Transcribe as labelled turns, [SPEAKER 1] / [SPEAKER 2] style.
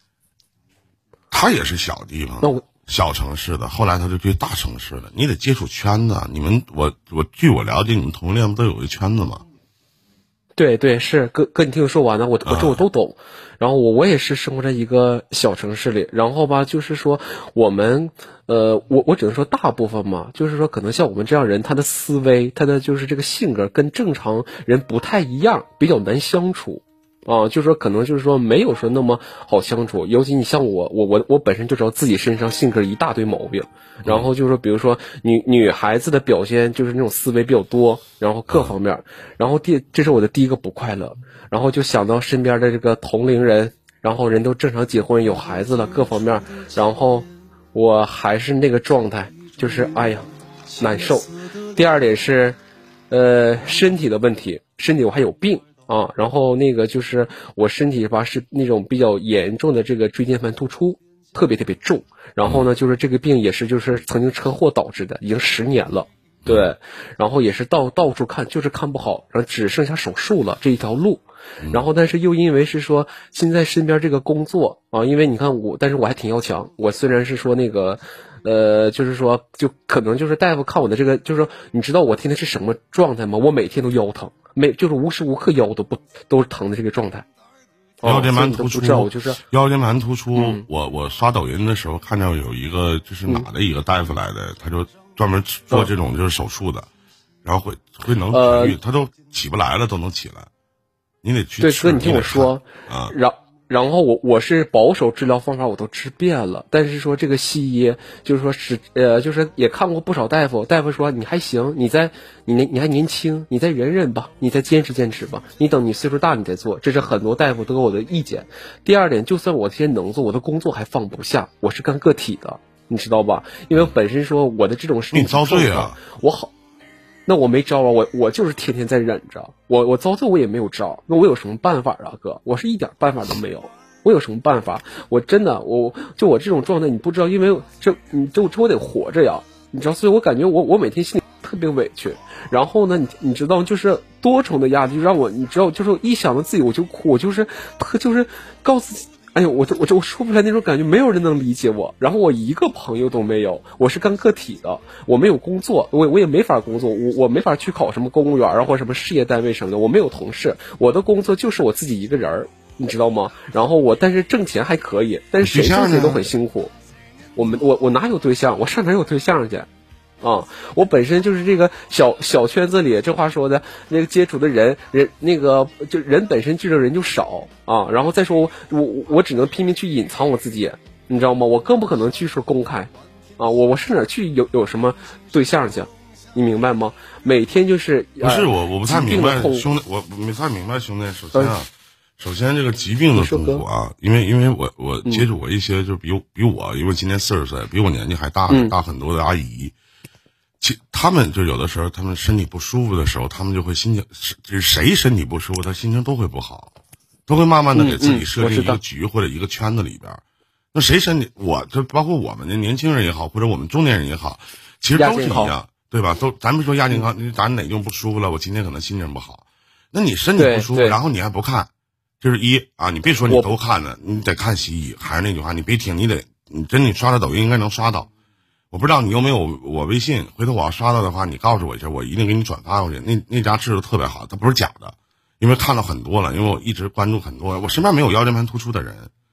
[SPEAKER 1] 他也是小地方，小城市的。后来他就去大城市了。你得接触圈子。你们，我我据我了解，你们同性恋不都有一圈子吗？
[SPEAKER 2] 对对，是哥哥，你听我说完了，我我这我都懂。然后我我也是生活在一个小城市里。然后吧，就是说我们，呃，我我只能说大部分嘛，就是说可能像我们这样人，他的思维，他的就是这个性格跟正常人不太一样，比较难相处。啊，就是说，可能就是说，没有说那么好相处。尤其你像我，我我我本身就知道自己身上性格一大堆毛病。然后就是说，比如说女女孩子的表现，就是那种思维比较多，然后各方面。然后第，这是我的第一个不快乐。然后就想到身边的这个同龄人，然后人都正常结婚有孩子了，各方面。然后我还是那个状态，就是哎呀，难受。第二点是，呃，身体的问题，身体我还有病。啊，然后那个就是我身体吧是那种比较严重的这个椎间盘突出，特别特别重。然后呢，就是这个病也是就是曾经车祸导致的，已经十年了。对，然后也是到到处看，就是看不好，然后只剩下手术了这一条路。然后但是又因为是说现在身边这个工作啊，因为你看我，但是我还挺要强。我虽然是说那个，呃，就是说就可能就是大夫看我的这个，就是说你知道我天天是什么状态吗？我每天都腰疼。每，就是无时无刻腰都不都是疼的这个状态，
[SPEAKER 1] 腰间盘突出，
[SPEAKER 2] 就是
[SPEAKER 1] 腰间盘突出。我我刷抖音的时候看到有一个就是哪的一个大夫来的，他就专门做这种就是手术的，然后会会能痊愈，他都起不来了都能起来。你得去
[SPEAKER 2] 对哥，你听我说
[SPEAKER 1] 啊，
[SPEAKER 2] 然。然后我我是保守治疗方法我都治遍了，但是说这个西医就是说是呃就是也看过不少大夫，大夫说你还行，你再你你还年轻，你再忍忍吧，你再坚持坚持吧，你等你岁数大你再做，这是很多大夫都给我的意见。第二点，就算我天能做，我的工作还放不下，我是干个体的，你知道吧？因为本身说我的这种事
[SPEAKER 1] 你遭罪啊，
[SPEAKER 2] 我好。那我没招啊，我我就是天天在忍着，我我遭罪我也没有招，那我有什么办法啊，哥？我是一点办法都没有，我有什么办法？我真的，我就我这种状态，你不知道，因为这，你就我得活着呀，你知道，所以我感觉我我每天心里。特别委屈。然后呢，你你知道，就是多重的压力，让我你知道，就是一想到自己我就哭，我就是特就是告诉。哎呦，我这我这我说不出来那种感觉，没有人能理解我。然后我一个朋友都没有，我是干个体的，我没有工作，我我也没法工作，我我没法去考什么公务员啊或什么事业单位什么的，我没有同事，我的工作就是我自己一个人儿，你知道吗？然后我但是挣钱还可以，但是谁挣钱都很辛苦。我们我我哪有对象？我上哪有对象去？啊，我本身就是这个小小圈子里，这话说的，那个接触的人人那个就人本身聚的人就少啊。然后再说我我我只能拼命去隐藏我自己，你知道吗？我更不可能去说公开，啊，我我上哪去有有什么对象去？你明白吗？每天就是
[SPEAKER 1] 不是我我不太明白兄弟，我没太明白兄弟。首先啊，首先这个疾病的痛苦啊，因为因为我我接触过一些就比比我，因为今年四十岁，比我年纪还大大很多的阿姨。其他们就有的时候，他们身体不舒服的时候，他们就会心情，就是谁身体不舒服，他心情都会不好，都会慢慢的给自己设定一个局或者一个圈子里边。那谁身体，我就包括我们的年轻人也好，或者我们中年人也好，其实都是一样，对吧？都咱们说亚健康，咱哪地方不舒服了？我今天可能心情不好，那你身体不舒服，然后你还不看，就是一啊，你别说你都看了，你得看西医。还是那句话，你别听，你得，你真你刷的抖音应该能刷到。我不知道你有没有我微信，回头我要刷到的话，你告诉我一下，我一定给你转发过去。那那家治的特别好，它不是假的，因为看了很多了，因为我一直关注很多，我身边没有腰间盘突出的人。